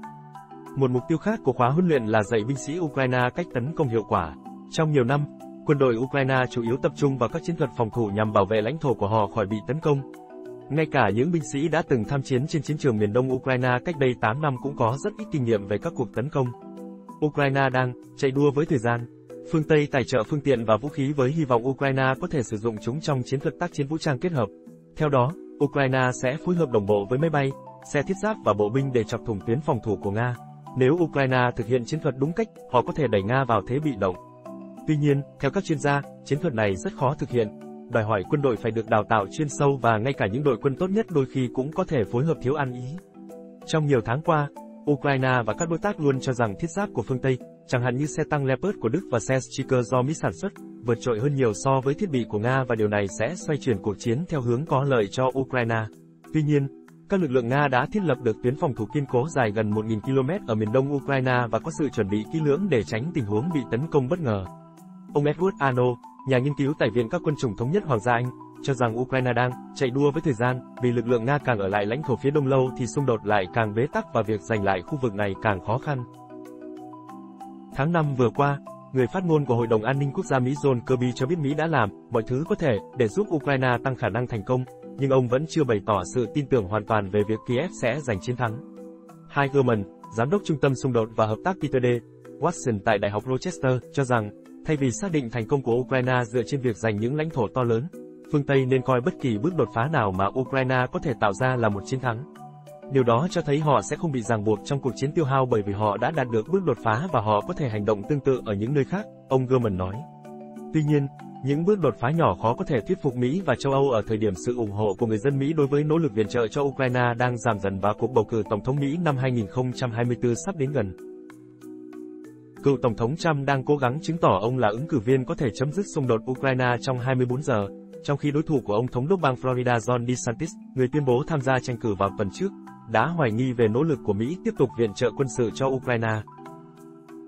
Một mục tiêu khác của khóa huấn luyện là dạy binh sĩ Ukraine cách tấn công hiệu quả. Trong nhiều năm, quân đội Ukraine chủ yếu tập trung vào các chiến thuật phòng thủ nhằm bảo vệ lãnh thổ của họ khỏi bị tấn công. Ngay cả những binh sĩ đã từng tham chiến trên chiến trường miền đông Ukraine cách đây 8 năm cũng có rất ít kinh nghiệm về các cuộc tấn công. Ukraine đang chạy đua với thời gian. Phương Tây tài trợ phương tiện và vũ khí với hy vọng Ukraine có thể sử dụng chúng trong chiến thuật tác chiến vũ trang kết hợp. Theo đó, Ukraine sẽ phối hợp đồng bộ với máy bay, xe thiết giáp và bộ binh để chọc thủng tuyến phòng thủ của Nga. Nếu Ukraine thực hiện chiến thuật đúng cách, họ có thể đẩy Nga vào thế bị động. Tuy nhiên, theo các chuyên gia, chiến thuật này rất khó thực hiện, đòi hỏi quân đội phải được đào tạo chuyên sâu và ngay cả những đội quân tốt nhất đôi khi cũng có thể phối hợp thiếu ăn ý. Trong nhiều tháng qua, Ukraine và các đối tác luôn cho rằng thiết giáp của phương Tây, chẳng hạn như xe tăng Leopard của Đức và xe Sticker do Mỹ sản xuất, vượt trội hơn nhiều so với thiết bị của Nga và điều này sẽ xoay chuyển cuộc chiến theo hướng có lợi cho Ukraine. Tuy nhiên, các lực lượng Nga đã thiết lập được tuyến phòng thủ kiên cố dài gần 1.000 km ở miền đông Ukraine và có sự chuẩn bị kỹ lưỡng để tránh tình huống bị tấn công bất ngờ. Ông Edward Arno, nhà nghiên cứu tại Viện các quân chủng thống nhất Hoàng gia Anh, cho rằng Ukraine đang chạy đua với thời gian, vì lực lượng Nga càng ở lại lãnh thổ phía đông lâu thì xung đột lại càng bế tắc và việc giành lại khu vực này càng khó khăn. Tháng 5 vừa qua, người phát ngôn của Hội đồng An ninh Quốc gia Mỹ John Kirby cho biết Mỹ đã làm mọi thứ có thể để giúp Ukraine tăng khả năng thành công, nhưng ông vẫn chưa bày tỏ sự tin tưởng hoàn toàn về việc Kiev sẽ giành chiến thắng. Hai German, giám đốc trung tâm xung đột và hợp tác Peter D. Watson tại Đại học Rochester, cho rằng, thay vì xác định thành công của Ukraine dựa trên việc giành những lãnh thổ to lớn, phương Tây nên coi bất kỳ bước đột phá nào mà Ukraine có thể tạo ra là một chiến thắng. Điều đó cho thấy họ sẽ không bị ràng buộc trong cuộc chiến tiêu hao bởi vì họ đã đạt được bước đột phá và họ có thể hành động tương tự ở những nơi khác, ông German nói. Tuy nhiên, những bước đột phá nhỏ khó có thể thuyết phục Mỹ và châu Âu ở thời điểm sự ủng hộ của người dân Mỹ đối với nỗ lực viện trợ cho Ukraine đang giảm dần và cuộc bầu cử Tổng thống Mỹ năm 2024 sắp đến gần. Cựu Tổng thống Trump đang cố gắng chứng tỏ ông là ứng cử viên có thể chấm dứt xung đột Ukraine trong 24 giờ, trong khi đối thủ của ông thống đốc bang Florida John DeSantis, người tuyên bố tham gia tranh cử vào tuần trước, đã hoài nghi về nỗ lực của Mỹ tiếp tục viện trợ quân sự cho Ukraine.